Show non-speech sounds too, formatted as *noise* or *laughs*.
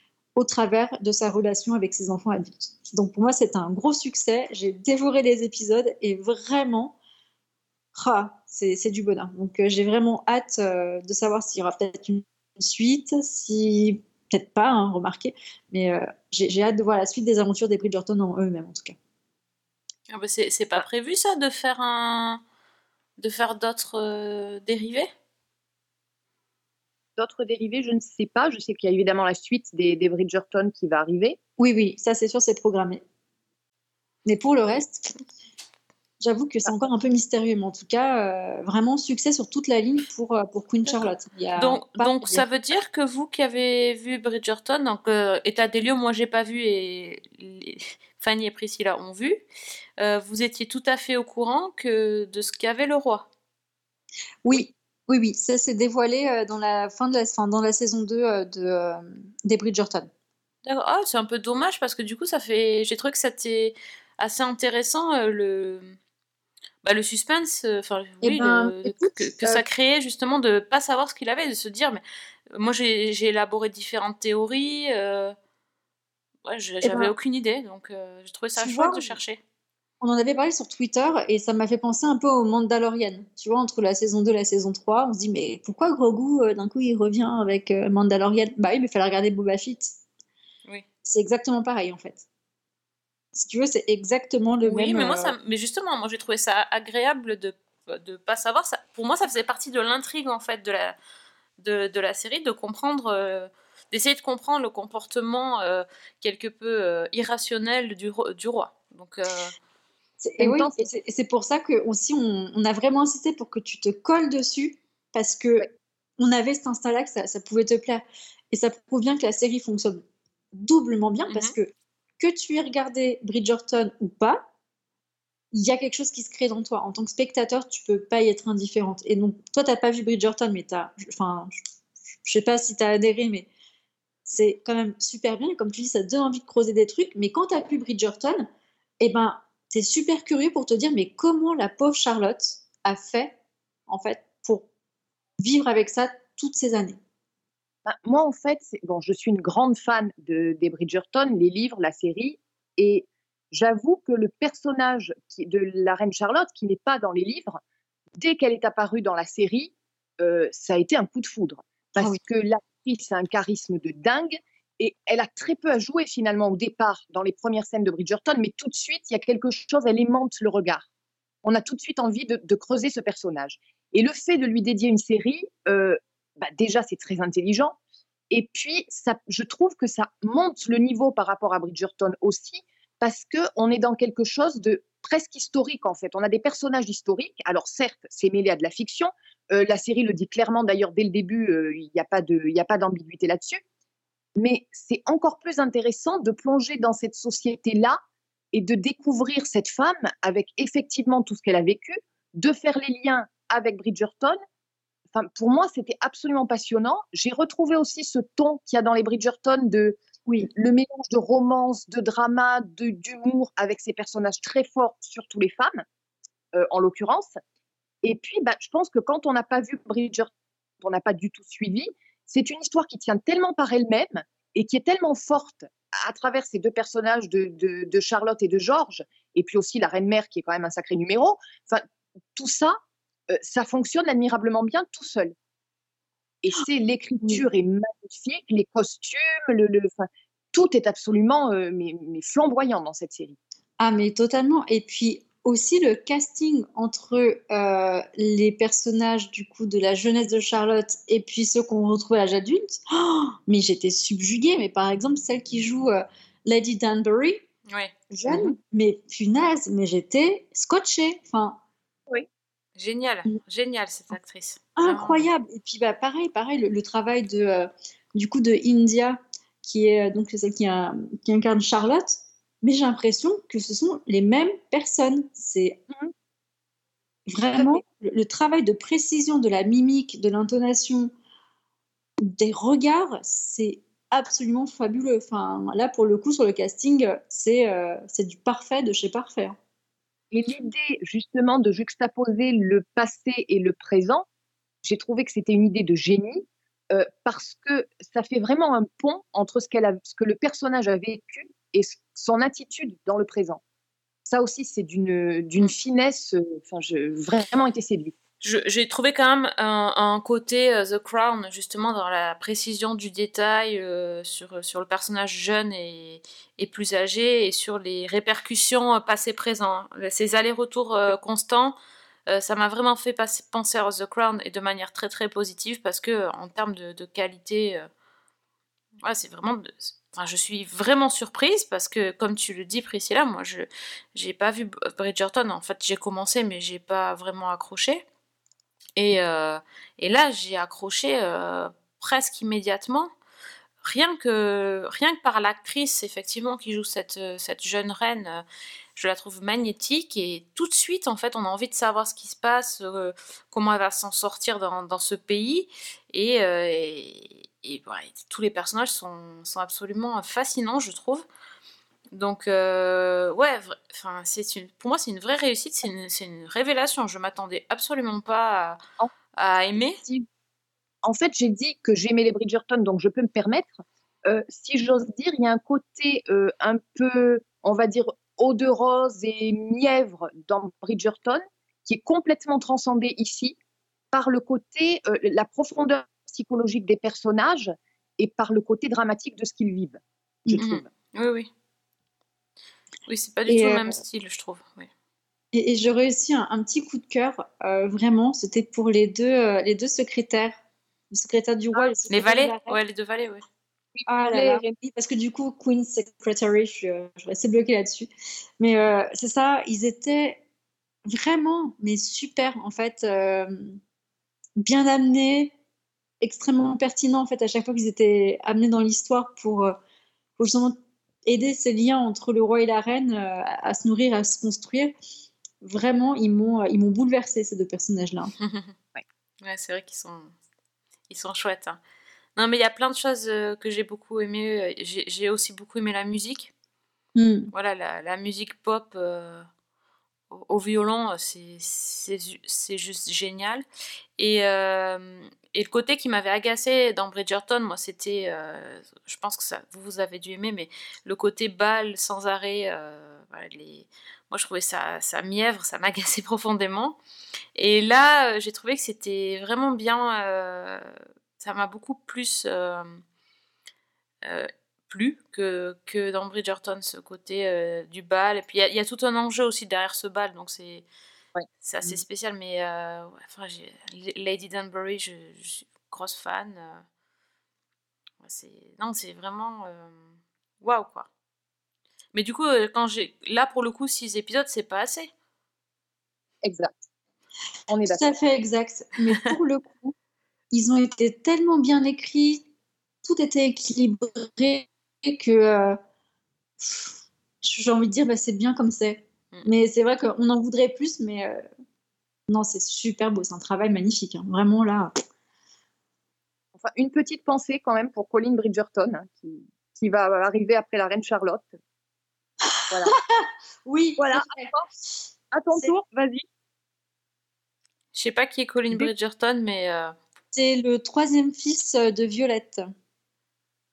au travers de sa relation avec ses enfants adultes. Donc pour moi, c'est un gros succès. J'ai dévoré les épisodes et vraiment, ah, c'est du bonheur. Donc euh, j'ai vraiment hâte de savoir s'il y aura peut-être une suite, si peut-être pas, hein, remarquez, mais euh, j'ai hâte de voir la suite des aventures des Bridgerton en eux-mêmes en tout cas. Ah bah c'est pas prévu ça de faire un de faire d'autres euh, dérivés? D'autres dérivés, je ne sais pas. Je sais qu'il y a évidemment la suite des, des Bridgerton qui va arriver. Oui, oui, ça c'est sûr, c'est programmé. Mais pour le reste, J'avoue que c'est encore un peu mystérieux, mais en tout cas, euh, vraiment succès sur toute la ligne pour, euh, pour Queen Charlotte. Il y a Donc, ça veut dire que vous qui avez vu Bridgerton, donc euh, état des lieux, moi j'ai pas vu et les- Fanny et Priscilla ont vu, euh, vous étiez tout à fait au courant que de ce qu'avait le roi. Oui, oui, oui, ça s'est dévoilé dans la fin de la, enfin, dans la saison 2 euh, de, des Bridgerton. D'accord. Ah, c'est un peu dommage parce que du coup ça fait, j'ai trouvé que c'était assez intéressant le bah, le suspense, euh, enfin Eh oui, ben, le- écoute, que, que euh, ça créait justement de pas savoir ce qu'il avait, de se dire mais euh, moi j'ai élaboré différentes théories, ouais, je- j'avais ben, aucune idée donc euh, j'ai trouvé ça chouette vois, de chercher. On en avait parlé sur Twitter et ça m'a fait penser un peu au Mandalorian. Tu vois, entre la saison 2 et la saison 3, on se dit, mais pourquoi Grogu, euh, d'un coup, il revient avec euh, Mandalorian? Bah oui, mais il fallait regarder Boba Fett. Oui. C'est exactement pareil, en fait. Si tu veux, c'est exactement le Oui, même. mais moi euh, ça, mais justement moi j'ai trouvé ça agréable de de pas savoir ça. Pour moi ça faisait partie de l'intrigue en fait de la de, de la série de comprendre euh, d'essayer de comprendre le comportement euh, quelque peu euh, irrationnel du, du roi. Donc Et oui, c'est pour ça que aussi on, on a vraiment insisté pour que tu te colles dessus parce que on avait cet instinct-là que ça, ça pouvait te plaire. Et ça prouve bien que la série fonctionne doublement bien parce que que tu aies regardé Bridgerton ou pas, il y a quelque chose qui se crée dans toi. En tant que spectateur, tu peux pas y être indifférente. Et donc, toi, t'as pas vu Bridgerton, mais t'as, enfin, je sais pas si tu as adhéré, mais c'est quand même super bien. Comme tu dis, ça donne envie de creuser des trucs. Mais quand tu as vu Bridgerton, eh ben, tu es super curieux pour te dire, mais comment la pauvre Charlotte a fait, en fait, pour vivre avec ça toutes ces années? Ben, moi, en fait, bon, je suis une grande fan de, des Bridgerton, les livres, la série, et j'avoue que le personnage qui- de la reine Charlotte, qui n'est pas dans les livres, dès qu'elle est apparue dans la série, euh, ça a été un coup de foudre. Parce Ah oui. que l'actrice a un charisme de dingue, et elle a très peu à jouer finalement au départ dans les premières scènes de Bridgerton, mais tout de suite, il y a quelque chose, elle aimante le regard. On a tout de suite envie de, de creuser ce personnage. Et le fait de lui dédier une série, euh, bah, déjà, c'est très intelligent. Et puis, ça, je trouve que ça monte le niveau par rapport à Bridgerton aussi, parce qu'on est dans quelque chose de presque historique, en fait. On a des personnages historiques. Alors, certes, c'est mêlé à de la fiction. Euh, la série le dit clairement, d'ailleurs, dès le début, euh, il n'y a pas d'ambiguïté là-dessus. Mais c'est encore plus intéressant de plonger dans cette société-là et de découvrir cette femme avec effectivement tout ce qu'elle a vécu, de faire les liens avec Bridgerton. Enfin, pour moi, c'était absolument passionnant. J'ai retrouvé aussi ce ton qu'il y a dans les Bridgerton de oui, le mélange de romance, de drama, d'humour avec ces personnages très forts, surtout les femmes, euh, en l'occurrence. Et puis, bah, je pense que quand on n'a pas vu Bridgerton, on n'a pas du tout suivi, c'est une histoire qui tient tellement par elle-même et qui est tellement forte à travers ces deux personnages de, Charlotte et de Georges, et puis aussi la reine-mère qui est quand même un sacré numéro. Enfin, tout ça, euh, ça fonctionne admirablement bien tout seul. Et ah, c'est l'écriture est magnifique, les costumes, le, tout est absolument euh, mais, flamboyant dans cette série. Ah mais totalement. Et puis aussi le casting entre euh, les personnages du coup de la jeunesse de Charlotte et puis ceux qu'on retrouve à l'âge adulte. Oh, mais j'étais subjuguée. Mais par exemple celle qui joue euh, Lady Danbury, jeune, mhm. mais punaise, mais j'étais scotchée. Enfin. Génial, mm. génial cette actrice. Incroyable. Et puis bah pareil, pareil le, travail de euh, du coup de India qui est donc celle qui, qui incarne Charlotte mais j'ai l'impression que ce sont les mêmes personnes. C'est mmh. vraiment le, travail de précision de la mimique, de l'intonation, des regards, c'est absolument fabuleux. Enfin, là, pour le coup, sur le casting, c'est euh, du parfait de chez parfait. Et l'idée, justement, de juxtaposer le passé et le présent, j'ai trouvé que c'était une idée de génie. Euh, parce que ça fait vraiment un pont entre ce, a, ce que le personnage a vécu et son attitude dans le présent. Ça aussi, c'est d'une mmh. finesse. Euh, enfin, j'ai vraiment été séduite. J'ai trouvé quand même un, côté euh, The Crown, justement, dans la précision du détail euh, sur, sur le personnage jeune et, et, plus âgé et sur les répercussions passé-présent. Ces allers-retours constants, ça m'a vraiment fait penser à The Crown et de manière très très positive parce que en termes de, qualité, c'est vraiment je suis vraiment surprise parce que, comme tu le dis, Priscilla, moi, je n'ai pas vu Bridgerton. En fait, j'ai commencé, mais j'ai pas vraiment accroché. Et, euh, et là, j'ai accroché euh, presque immédiatement. Rien que, rien que par l'actrice, effectivement, qui joue cette, cette jeune reine, je la trouve magnétique. Et tout de suite, en fait, on a envie de savoir ce qui se passe, euh, comment elle va s'en sortir dans, dans, ce pays. et, et tous les personnages sont, sont, absolument fascinants, je trouve. Donc, euh, ouais, enfin, c'est une, pour moi, c'est une vraie réussite, c'est une, une, révélation. Je m'attendais absolument pas à, à aimer. En fait, j'ai dit que j'aimais les Bridgerton, donc je peux me permettre. Euh, si j'ose dire, il y a un côté euh, un peu, on va dire, eau de rose et mièvre dans Bridgerton, qui est complètement transcendé ici par le côté, la profondeur psychologique des personnages et par le côté dramatique de ce qu'ils vivent, je trouve. Oui, oui. Oui, c'est pas du tout le même euh, style, je trouve. Et, j'ai réussi un, petit coup de cœur, euh, vraiment, c'était pour les deux, euh, les deux secrétaires. Le secrétaire du roi. les valets Ouais, les deux valets, oui. Ah là là. parce que du coup, Queen Secretary, je, je restais bloquée là-dessus. Mais c'est ça, ils étaient vraiment, mais super, en fait, bien amenés, extrêmement pertinent en fait à chaque fois qu'ils étaient amenés dans l'histoire pour, justement aider ces liens entre le roi et la reine euh, à, se nourrir, à se construire. Vraiment, ils m'ont ils m'ont bouleversé ces deux personnages-là. *laughs* ouais, c'est vrai qu'ils sont ils sont chouettes. Hein. Non, mais il y a plein de choses euh, que j'ai beaucoup aimé. J'ai aussi beaucoup aimé la musique. Hmm. Voilà, la, la, musique pop au, violon, c'est juste génial. Et, et le côté qui m'avait agacé dans Bridgerton, moi, c'était, euh, je pense que ça, vous avez dû aimer, mais le côté bal sans arrêt, euh, les... moi, je trouvais ça, ça mièvre, ça *laughs* m'agaçait profondément. Et là, euh, j'ai trouvé que c'était vraiment bien, ça m'a beaucoup plus que, que dans Bridgerton, ce côté du bal. Et puis, il y, y, a tout un enjeu aussi derrière ce bal, donc c'est c'est assez mmh. spécial, mais euh, enfin, Lady Danbury, je, grosse fan. euh. Ouais, c'est non, c'est vraiment euh, waouh quoi. Mais du coup, euh, quand j'ai là pour le coup, six épisodes, c'est pas assez. Exact. On est Tout à fait exact. Mais pour le coup, ils ont été tellement bien écrits, tout était équilibré que euh, j'ai envie de dire, bah, c'est bien comme c'est. Mm. Mais c'est vrai qu'on en voudrait plus, mais euh, non, c'est super beau, c'est un travail magnifique. hein. Vraiment là. Enfin, une petite pensée quand même pour Colin Bridgerton, hein, qui, qui va arriver après la reine Charlotte. Voilà. *laughs* Oui, Voilà. À ton tour, vas-y. Je sais pas qui est Colin Bridgerton, mais euh, C'est le troisième fils de Violette.